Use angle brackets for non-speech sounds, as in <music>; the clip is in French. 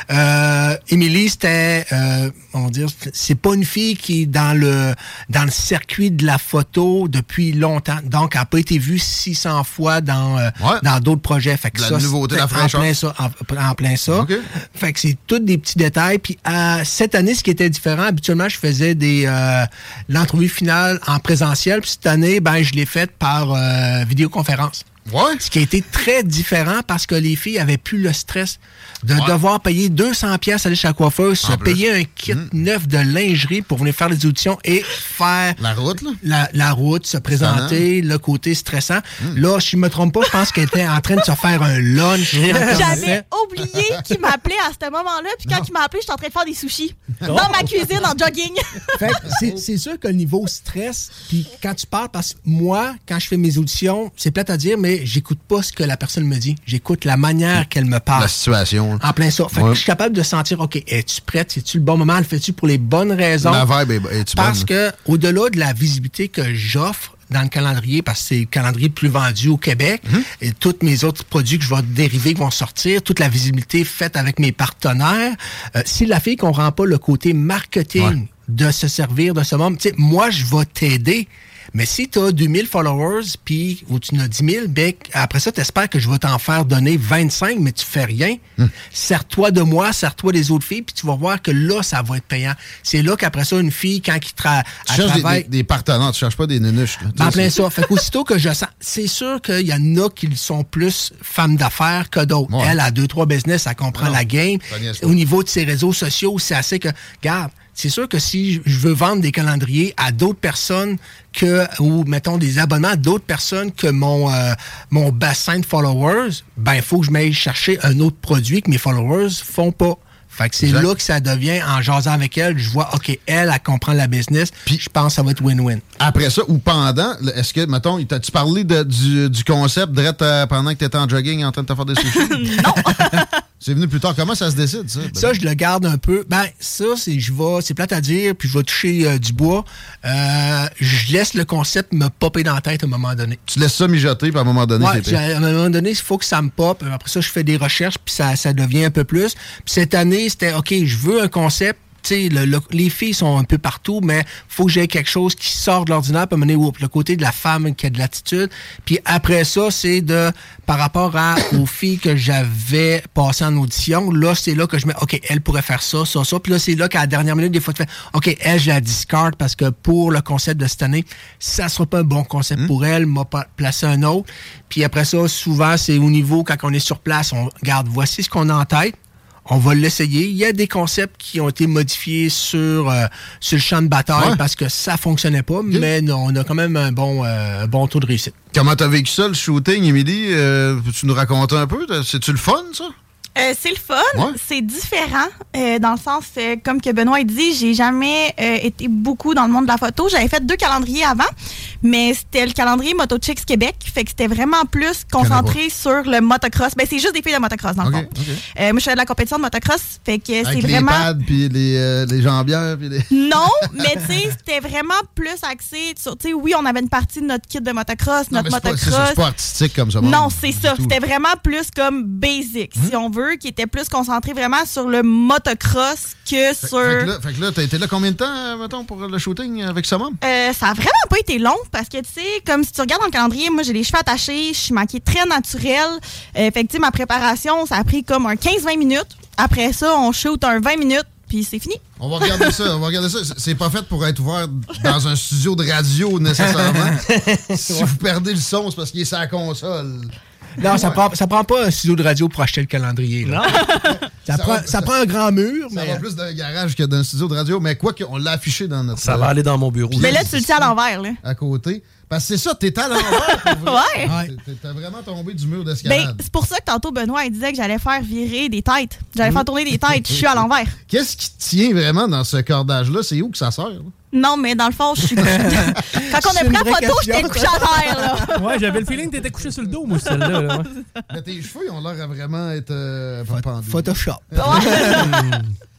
Euh, Émilie, c'était, euh, on va dire, c'est pas une fille qui est dans le dans le circuit de la photo depuis longtemps. Donc, elle n'a pas été vue 600 fois dans euh, dans d'autres projets. Fait que la ça, nouveauté, la en plein ça. En, en plein ça. Fait que c'est tous des petits détails. Puis euh, cette année, ce qui était différent, habituellement, je faisais des euh, l'entrevue finale en présentiel. Puis cette année, ben, je l'ai faite par euh, Ce qui a été très différent parce que les filles avaient plus le stress de devoir payer 200 pièces aller chez la coiffeuse, se payer un kit neuf de lingerie pour venir faire les auditions et faire la route, là. La, la route, se présenter, le côté stressant. Là, si je me trompe pas, je pense qu'elle était en train de se faire un lunch. <laughs> J'avais oublié qu'il m'appelait à ce moment-là, puis quand il m'a appelé, j'étais en train de faire des sushis. Dans ma cuisine, en jogging. <laughs> C'est sûr que le niveau stress, puis quand tu parles, parce que moi, quand je fais mes auditions, c'est plate à dire, mais j'écoute pas ce que la personne me dit. J'écoute la manière qu'elle me parle. La situation. En plein ça. Fait que je suis capable de sentir, OK, es-tu prête? C'est-tu le bon moment? Le fais-tu pour les bonnes raisons? La vibe est- est-tu Parce bonne? que, au-delà de la visibilité que j'offre, dans le calendrier, parce que c'est le calendrier le plus vendu au Québec, Mhm. et tous mes autres produits que je vais dériver qui vont sortir, toute la visibilité faite avec mes partenaires, euh, si la fille comprend pas le côté marketing de se servir de ce sais, moi, je vais t'aider. Mais si tu as 2000 followers, puis ou tu en as 10 000, ben, après ça, tu espères que je vais t'en faire donner 25, mais tu fais rien. Hmm. Sers-toi de moi, sers-toi des autres filles, puis tu vas voir que là, ça va être payant. C'est là qu'après ça, une fille, quand il tra Tu cherches travaille... des- des partenaires, tu cherches pas des nunuches. là. Tu En plein c'est- ça. Fait qu'aussitôt que je sens, c'est sûr qu'il y en a qui sont plus femmes d'affaires que d'autres. Elle a deux, trois business, elle comprend Non, la game. Au niveau de ses réseaux sociaux, c'est assez que, regarde, c'est sûr que si je veux vendre des calendriers à d'autres personnes que, ou mettons des abonnements à d'autres personnes que mon, euh, mon bassin de followers, ben, il faut que je m'aille chercher un autre produit que mes followers font pas. Fait que c'est là que ça devient, en jasant avec elle, je vois, OK, elle, elle comprend la business, puis je pense que ça va être win-win. Après ça, ou pendant, est-ce que, mettons, t'as-tu parlé de- du, du concept direct euh, pendant que t'étais en jogging en train de te faire des sushis? <laughs> <laughs> non! C'est venu plus tard. Comment ça se décide, ça? Ça, je le garde un peu. Ben, ça, c'est je vais, c'est plate à dire, puis je vais toucher euh, du bois. Euh, je laisse le concept me popper dans la tête à un moment donné. Tu laisses ça mijoter, puis à un moment donné, Ouais, à un moment donné, il faut que ça me pop. Après ça, je fais des recherches, puis ça, ça devient un peu plus. Puis cette année, c'était, OK, je veux un concept. Tu sais, le- le- les filles sont un peu partout, mais faut que j'ai quelque chose qui sort de l'ordinaire, donné, oups, le côté de la femme qui a de l'attitude. Puis après ça, c'est de, par rapport à, <coughs> aux filles que j'avais passées en audition, là, c'est là que je mets, OK, elle pourrait faire ça, ça, ça. Puis là, c'est là qu'à la dernière minute, des fois, tu fais, OK, elle, je la discard parce que pour le concept de cette année, ça sera pas un bon concept pour elle, m'a placé un autre. Puis après ça, souvent, c'est au niveau, quand on est sur place, on regarde, voici ce qu'on a en tête. On va l'essayer. Il y a des concepts qui ont été modifiés sur, euh, sur le champ de bataille Ouais. parce que ça fonctionnait pas, mais non, on a quand même un bon, euh, bon taux de réussite. Comment t'as vécu ça, le shooting, Émilie? Euh, Peux-tu nous raconter un peu? C'est-tu le fun, ça? Euh, c'est le fun, Ouais. c'est différent euh, dans le sens, euh, comme que Benoît a dit, j'ai jamais été beaucoup dans le monde de la photo. J'avais fait deux calendriers avant, mais c'était le calendrier Moto Chicks Québec, fait que c'était vraiment plus concentré sur le motocross. Ben c'est juste des filles de motocross dans le fond. Moi je fais de la compétition de motocross, fait que c'est Avec les vraiment pads, puis les, les jambières, puis les... non, <laughs> mais tu sais, c'était vraiment plus axé sur, tu sais, oui, on avait une partie de notre kit de motocross, Non, notre motocross. c'est pas artistique comme ça. Non, c'est ça. C'était vraiment plus comme basic, si on veut, qui était plus concentré vraiment sur le motocross que Fait, sur. fait que là, fait que là, t'as été là combien de temps, euh, mettons, pour le shooting avec Summum? Euh, ça a vraiment pas été long parce que, tu sais, comme si tu regardes dans le calendrier, moi, j'ai les cheveux attachés, je suis maquillée très naturelle. Euh, fait que, tu sais, ma préparation, ça a pris comme un 15-20 minutes. Après ça, on shoot un 20 minutes, puis c'est fini. On va regarder ça, on va regarder ça. C'est- C'est pas fait pour être ouvert dans un studio de radio, nécessairement. <laughs> si vous perdez le son, c'est parce qu'il est sur la console. Non, ça prend, ça prend pas un studio de radio pour acheter le calendrier. là. <laughs> ça, Ça prend, va- ça prend un grand mur, Ça mais. va plus d'un garage que d'un studio de radio, mais quoi qu'on l'a affiché dans notre... Ça va aller dans mon bureau. Mais là, tu le tiens à l'envers, là. À côté. Parce que c'est ça, t'es à l'envers. <laughs> Ouais. T'es- T'es vraiment tombé du mur Ben, d'escalade. c'est pour ça que tantôt, Benoît, il disait que j'allais faire virer des têtes. J'allais faire tourner des têtes. Je suis à <laughs> l'envers. Qu'est-ce qui tient vraiment dans ce cordage-là? C'est où que ça sert? là? Non, mais dans le fond, je suis. <laughs> Quand on a pris la photo, j'étais couché à terre, là. Ouais, j'avais le feeling que t'étais couché sur le dos, moi, celle-là. là, ouais. Mais tes cheveux, ils ont l'air à vraiment être euh, pendus. Photoshop.